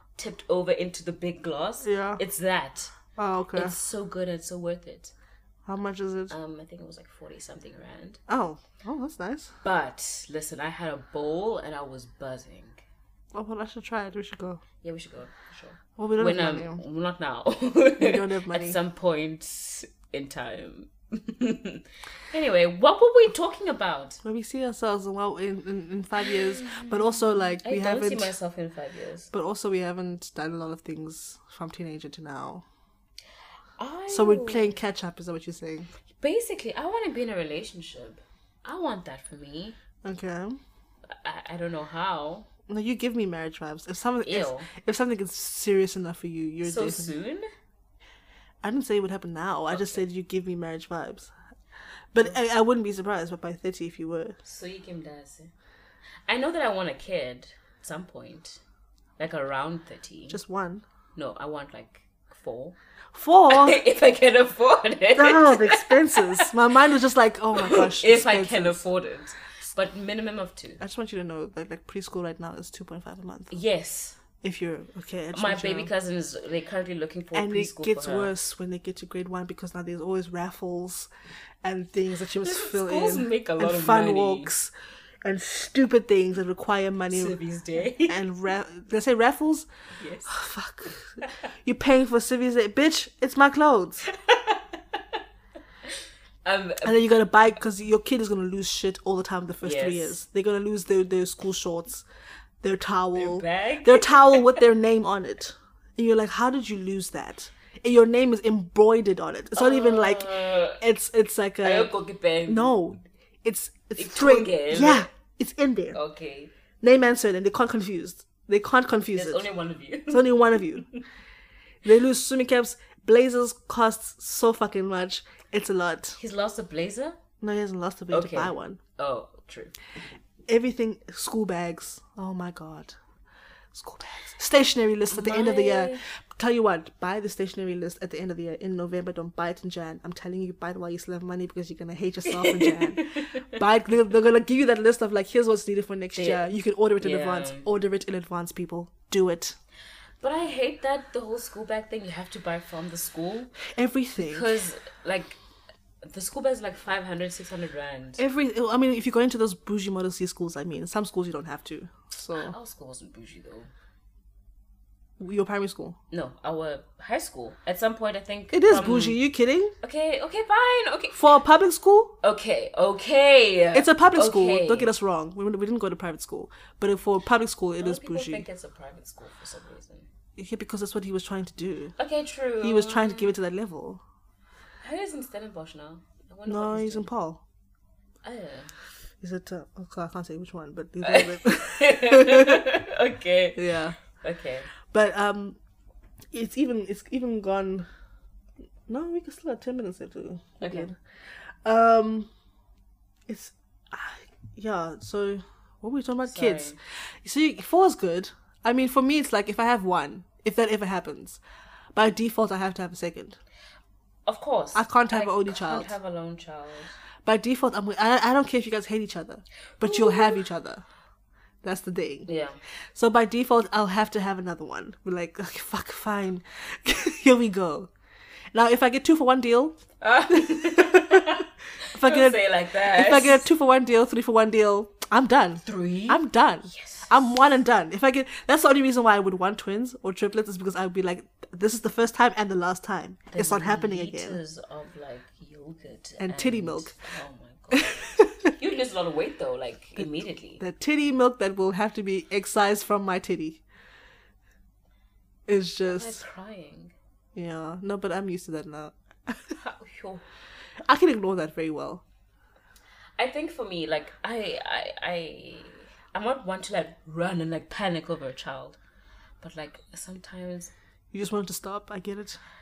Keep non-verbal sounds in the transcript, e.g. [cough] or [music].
tipped over into the big glass? Yeah. It's that. Oh, okay. It's so good and so worth it. How much is it? Um I think it was like forty something rand. Oh, oh, that's nice. But listen, I had a bowl and I was buzzing. Oh, well, I should try it. We should go. Yeah, we should go for sure. Well, we don't When have money. um not now. we don't [laughs] have money. At some point in time. [laughs] anyway, what were we talking about? When we see ourselves in, well, in, in, in five years, but also like we I don't see haven't, myself in five years. but also we haven't done a lot of things from teenager to now. I So we're playing catch up. Is that what you're saying? basically I want to be in a relationship. I want that for me. Okay. I, I don't know how. No, you give me marriage vibes. If something if, Ew. if something is serious enough for you, you're So definitely. soon? I didn't say it would happen now. I just said you give me marriage vibes. But I, I wouldn't be surprised. But by thirty, if you were, So you can dance. I know that I want a kid at some point. Like around thirty. just one, No, I want like four. four. [laughs] if I can afford it. Damn [laughs] the expenses. My mind was just like, oh my gosh. if I expenses. can afford it. But minimum of two. I just want you to know that like preschool right now is two point five a month. Yes. If you're okay, I just My want you to baby know. cousin is they're currently looking for a And it preschool gets for her. worse when they get to grade one because now there's always raffles and things that you must fill Schools in. make a lot and of fun money. [laughs] walks and stupid things that require money These days. and ra- they say raffles. [laughs] yes. [laughs] Fuck, you're paying for civvies, eh? bitch. It's my clothes, Um and then you gotta buy because your kid is gonna lose shit all the time. The first three Yes. years, they're gonna lose their their school shorts, their towel, bag. their towel with their name on it, and you're like, how did you lose that? And your name is embroidered on it. It's not even like Uh, it's it's like a ayoko kipenda. no, it's it's It's Oh. straight. again. Yeah, it's in there. Okay. Name and surname. They can't confuse. They can't confuse There's it. only one of you. [laughs] It's only one of you. they lose swimming caps. Blazers costs so fucking much. It's a lot. He's lost a blazer? No, he hasn't lost the ability Okay. to buy one. Oh, true. Everything, school bags. Oh my god. School bags. Stationary list at the end of the year. Tell you what, buy the stationary list at the end of the year in November. Don't buy it in Jan. I'm telling you, buy it while you still have money because you're gonna hate yourself in [laughs] Jan. buy it. They're, they're gonna give you that list of like, here's what's needed for next year. You can order it in Yeah. advance. Order it in advance, people. Do it. But I hate that the whole school bag thing you have to buy from the school. Everything. Because, like, The school bus is like 500, 600 rand. Every, I mean, if you go into those bougie model C schools, I mean, some schools you don't have to. So Our school wasn't bougie though. your primary school, No, our high school. At some point, I think it is from- bougie. you kidding? Okay, okay, fine. Okay, For a public school, okay, okay. it's a public school. Okay. Don't get us wrong. We, we didn't go to private school, but for public school, it is People bougie. think it's a private school for some reason. yeah, because that's what he was trying to do. Okay, true. He was trying to give it to that level. Who is in Stellenbosch now? I wonder No, what he's in doing. Paul. Oh. Is it? Uh, oh, I can't say which one, but he's one of them. Oh. [laughs] okay, [laughs] yeah. okay. But um, it's even it's even gone. No, we can still have ten minutes left. Okay. Okay. Um, it's uh, yeah. So what were we talking about? Kids. So you, four is good. I mean, for me, it's like if I have one, if that ever happens, by default, I have to have a second. Of course, I can't have an only can't child. have a lone child. By default, I'm. I, I don't care if you guys hate each other, but you'll have each other. That's the thing. Yeah, So by default, I'll have to have another one. We're like, okay, fuck, fine. [laughs] Here we go. Now, if I get two for one deal, [laughs] if I Uh. [laughs] don't get a, say it like that. if I get a two for one deal, three for one deal, I'm done. three, I'm done. I'm one and done. If I get, that's the only reason why I would want twins or triplets is because I would be like, this is the first time and the last time. it's not happening again. liters of like yogurt And titty milk. Oh my god, [laughs] you lose a lot of weight though, like immediately. The titty milk that will have to be excised from my titty. Is I'm just crying. yeah no, but I'm used to that now. How- yo. I can ignore that very well. I think for me, like I, I, I, I'm not one to like run and like panic over a child, but like sometimes You just want it to stop. I get it.